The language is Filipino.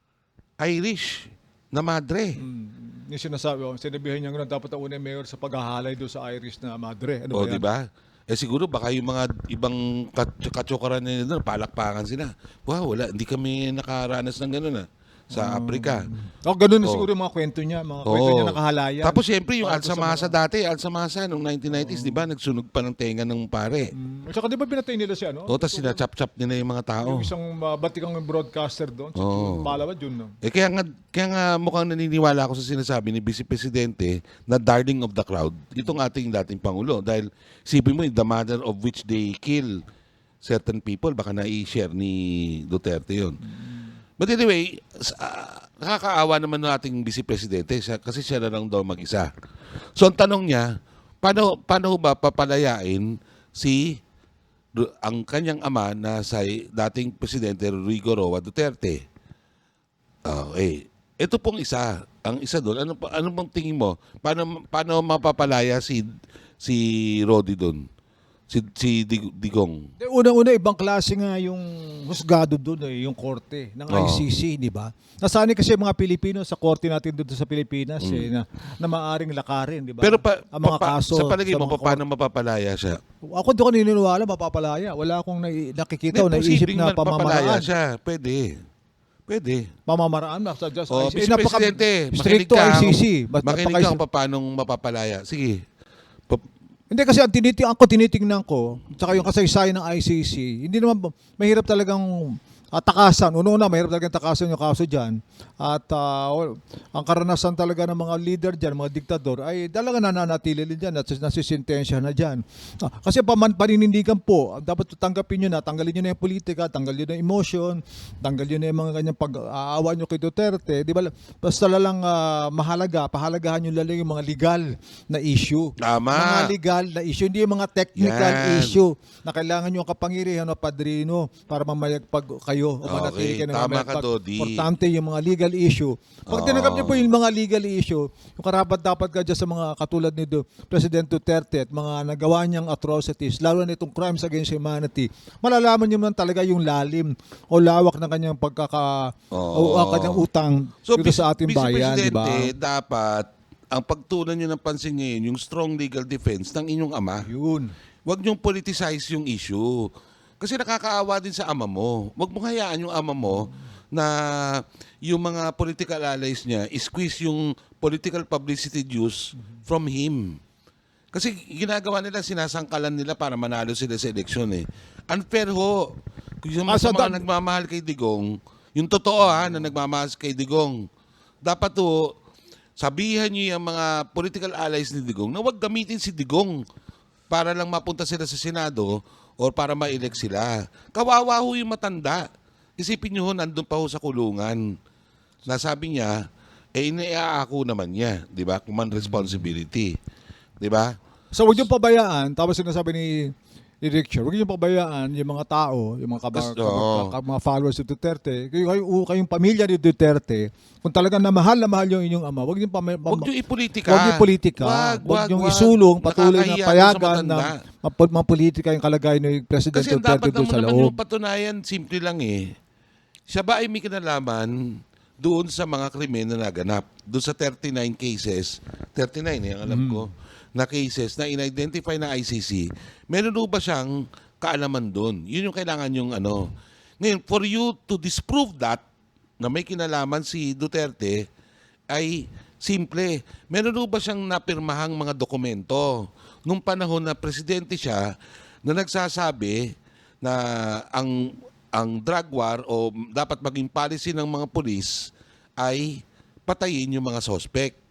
Irish na madre. Mm, yung sinasabi, oh, sinabihan niya nga dapat ang unang mayor sa paghahalay doon sa Irish na madre. Ano O, ba di yan? ba? Eh siguro baka yung mga ibang kat- katsukaran nila doon, palakpakan sila. Wow, wala, hindi kami nakaranas ng gano'n ah, sa Afrika. Oh, ganun na Oo. siguro yung mga kwento niya, mga kwento Oo. niya nakahalayan. Tapos siyempre yung Para sa Alsamasa dati, Alsamasa noong 1990s, di ba, nagsunog pa ng tenga ng pare. Mm, At saka di ba pinatay nila si ano? O, tapos sinachap-chap nila yung mga tao. Yung isang uh, batikang broadcaster doon. Sa Oo. Palawad yun. No? Eh kaya nga, kaya nga mukhang naniniwala ako sa sinasabi ni Vice Presidente na darling of the crowd, itong ating dating Pangulo. Dahil sipin mo, the manner of which they kill certain people, baka na-share ni Duterte yun. But anyway, ah, nakakaawa naman ng ating Vice Presidente kasi siya na lang daw mag-isa. So ang tanong niya, paano, paano ba papalayain si ang kanyang ama na sa dating Presidente Rodrigo Roa Duterte? Okay. Ito pong isa, ang isa doon, ano ano bang tingin mo? Paano paano mapapalaya si si Rodi doon Si, si Dig- Digong. De, Unang-una, ibang klase nga yung husgado doon, eh, yung korte ng Oo. ICC, di ba? Nasanay kasi mga Pilipino sa korte natin doon sa Pilipinas eh, na, na maaring lakarin, di ba? Mm. Pero pa, ang mga pa- pa- kaso sa palagay mo, mga paano mapapalaya siya? Ako di ko naniniwala mapapalaya. Wala akong nai- nakikita o Hindi, naisip posibleng na mapapalaya pamamaraan. siya. Pwede. Pwede. Pamamaraan na sa just O, ICC. Vice Eh, napaka- Presidente, stricto makinig ka. ICC. Ba't Makinig napaka- ka kung paano mapapalaya. Sige. Hindi kasi ang tiniting ako tinitingnan ko, tsaka yung kasaysayan ng ICC, hindi naman mahirap talagang ah, takasan. Una-una, mahirap talagang takasan yung kaso dyan. At wal- ang karanasan talaga ng mga leader dyan, mga diktador, ay talaga nananatili din dyan at nasisintensya na dyan. Ah, kasi paman, paninindigan po, dapat tanggapin nyo na, tanggalin nyo na yung politika, tanggalin nyo na yung emotion, tanggalin nyo na yung mga ganyang pag-aawa nyo kay Duterte. Di ba? Basta lang ah, mahalaga, pahalagahan nyo lang yung mga legal na issue. Tama. Mga legal na issue, hindi yung mga technical Yan. issue na kailangan yung kapangyarihan o padrino para mamayagpag kayo o Okay, manatili kayo na tama ka, mamayagpag. Dodi. Importante yung mga legal issue. Pag Oo. tinanggap niyo po yung mga legal issue, yung karapat dapat ka dyan sa mga katulad ni Du- President Duterte at mga nagawa niyang atrocities, lalo na itong crimes against humanity, malalaman niyo man talaga yung lalim o lawak ng kanyang pagkaka Oo. o ang kanyang utang dito Vice- sa ating Vice bayan, ba? Presidente, dapat ang pagtunan nyo ng pansin ngayon, yung strong legal defense ng inyong ama. Yun. Huwag niyong politicize yung issue. Kasi nakakaawa din sa ama mo. Huwag mo hayaan yung ama mo na yung mga political allies niya squeeze yung political publicity juice from him. Kasi ginagawa nila, sinasangkalan nila para manalo sila sa eleksyon eh. Unfair ho. Kung yung Ah, mga da- nagmamahal kay Digong, yung totoo ha, na nagmamahal kay Digong, dapat ho, sabihan niyo yung mga political allies ni Digong na huwag gamitin si Digong para lang mapunta sila sa Senado or para ma-elect sila. Kawawa ho yung matanda. Isipin niyo ho, nandun pa ho sa kulungan. Nasabi niya, eh iniaako naman niya, di ba? Command responsibility. Di ba? So huwag niyong pabayaan, tapos sinasabi ni, Richard, huwag niyong pabayaan yung mga tao, yung mga, kaba, Kas- kaba- oo. ka- mga followers ni Duterte, kayo, kayo, kayong pamilya ni Duterte, kung talagang na mahal na mahal yung inyong ama, huwag niyong pama- Huwag niyo ipolitika. Huwag niyong politika. Wag, Huwag wag. isulong patuloy na payagan na mga, mga politika yung kalagayan ni President Kasi Duterte dapat doon naman, sa naman loob. yung patunayan, simple lang eh. Siya ba ay may kinalaman doon sa mga krimen na naganap? Doon sa 39 cases, 39 eh, ang alam Mm. ko, na cases na in-identify na ICC, meron ba siyang kaalaman doon? Yun yung kailangan yung ano. Ngayon, for you to disprove that, na may kinalaman si Duterte, ay simple. Meron ba siyang napirmahang mga dokumento nung panahon na presidente siya na nagsasabi na ang ang drug war o dapat maging policy ng mga pulis ay patayin yung mga suspect